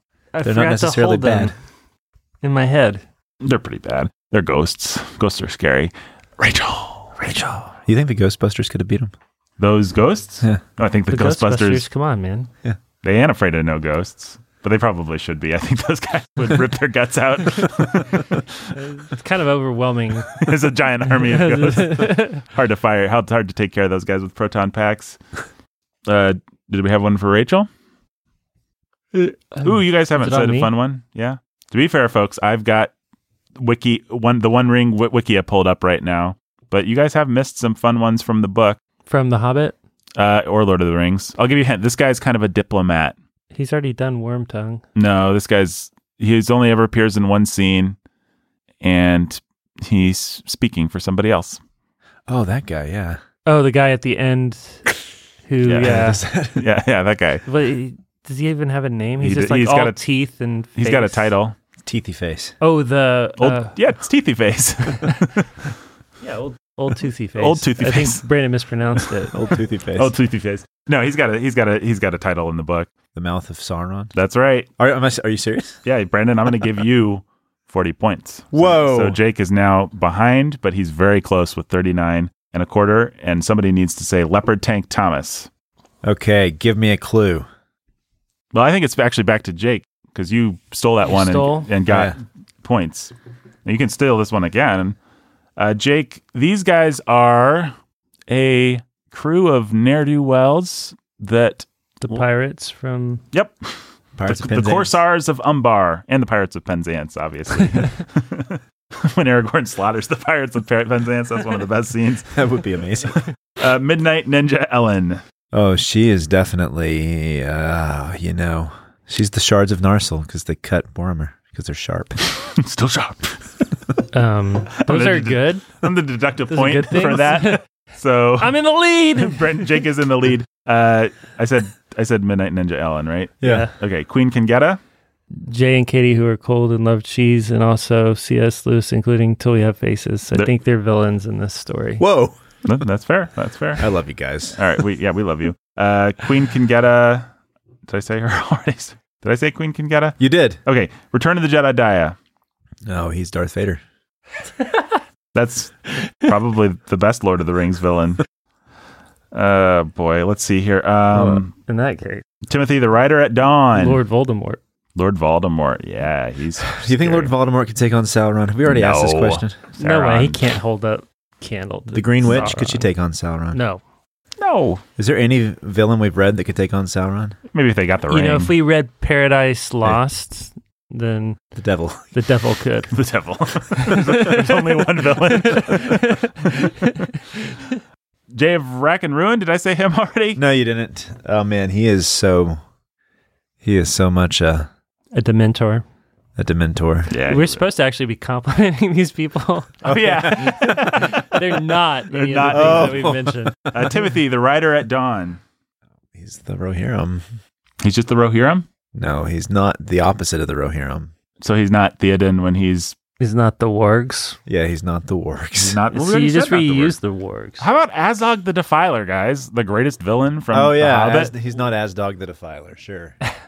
I They're forgot not necessarily to hold them bad. in my head. They're pretty bad. They're ghosts. Ghosts are scary. Rachel. Rachel. You think the Ghostbusters could have beat him? Those ghosts? Yeah. No, I think the, The Ghostbusters, Ghostbusters, come on, man. They ain't afraid of no ghosts, but they probably should be. I think those guys would rip their guts out. It's kind of overwhelming. There's a giant army of ghosts. Hard to fire. Hard, hard to take care of those guys with proton packs. Uh, did we have one for Rachel? Ooh, you guys haven't Um, is it on said a me? fun one. Yeah. To be fair, folks, I've got wiki one the One Ring w- wiki I pulled up right now, but you guys have missed some fun ones from the book From The Hobbit, uh, or Lord of the Rings. I'll give you a hint. This guy's kind of a diplomat. he's already done Worm Tongue. No, this guy's he's only ever appears in one scene, and he's speaking for somebody else. Oh, that guy, yeah. Oh, the guy at the end who, Yeah. yeah. yeah, yeah, that guy. But he- does he even have a name? He's He d- just like he's all got a- teeth and He's got a face. title. Teethy face. Oh, the Old, uh, yeah, it's Teethy Face. yeah, old, old toothy face. Old toothy I face. think Brandon mispronounced it. Old toothy face. Old Teethy Face. No, he's got a he's got a he's got a title in the book. the mouth of Sauron. That's right. Are, am I, are you serious? Yeah, Brandon, I'm going to give you 40 points. So- Whoa. So Jake is now behind, but he's very close with 39 and a quarter. And somebody needs to say Leopard Tank Thomas. Okay, give me a clue. Well, I think it's actually back to Jake because you stole that You one and- stole? And, got points. Now you can steal this one again. Uh, Jake, these guys are a crew of ne'er do wells that, The pirates from yep, Pirates the, of the Penzance. Corsairs of Umbar and the Pirates of Penzance, obviously. when Aragorn slaughters the Pirates of Par- Penzance, that's one of the best scenes. That would be amazing. Uh, Midnight Ninja Ellen. Oh, she is definitely, uh, you know, she's the shards of Narsil because they cut Boromir because they're sharp. Still sharp. um those gonna do- are um, good. I'm the deductive Those are point good for things. that. So I'm in the lead. Brent Jake is in the lead. Uh, I said I said Midnight Ninja Ellen, right? Yeah. Okay, Queen Kangetta. Jay and Katie, who are cold and love cheese, and also C.S. Lewis, including Till We Have Faces. I They're- think they're villains in this story. Whoa. No, That's fair. That's fair. I love you guys. All right. We yeah, we love you. Uh, Queen Kangetta. Did I say her already? Did I say Queen Kangetta? You did. Okay. Return of the Jedi Daya. Oh, he's Darth Vader. That's probably the best Lord of the Rings villain. Uh boy, let's see here. Um in that case, Timothy the Rider at Dawn. Lord, Lord Voldemort. Voldemort. Yeah, he's Do you think Lord Voldemort could take on Sauron? Have we already asked this No. question? No way, he Sauron. can't hold up candle. to The Green Witch, could she Sauron. take on Sauron? No, No. Is there any villain we've read that could take on Sauron? Maybe if they got the you ring. know, if we read Paradise Lost, then The devil. the devil could. the devil. There's only one villain. Jay of Rack and Ruin, did I say him already? No, you didn't. Oh man, he is so he is so much a A Dementor. a Dementor. Yeah. We're supposed to actually be complimenting these people. Oh, yeah. They're not. They're any not. Of the things Oh. that we've mentioned. Uh, Timothy, the rider at dawn. He's the Rohirrim. He's just the Rohirrim, No, he's not the opposite of the Rohirrim. so he's not Theoden when he's, He's not the wargs. Yeah, he's not the he's Wargs. not. well, we So already you just said not the reused worst. the wargs. How about Azog the Defiler, guys? The greatest villain from oh yeah, The Hobbit. as, he's not as Dog the Defiler. Sure.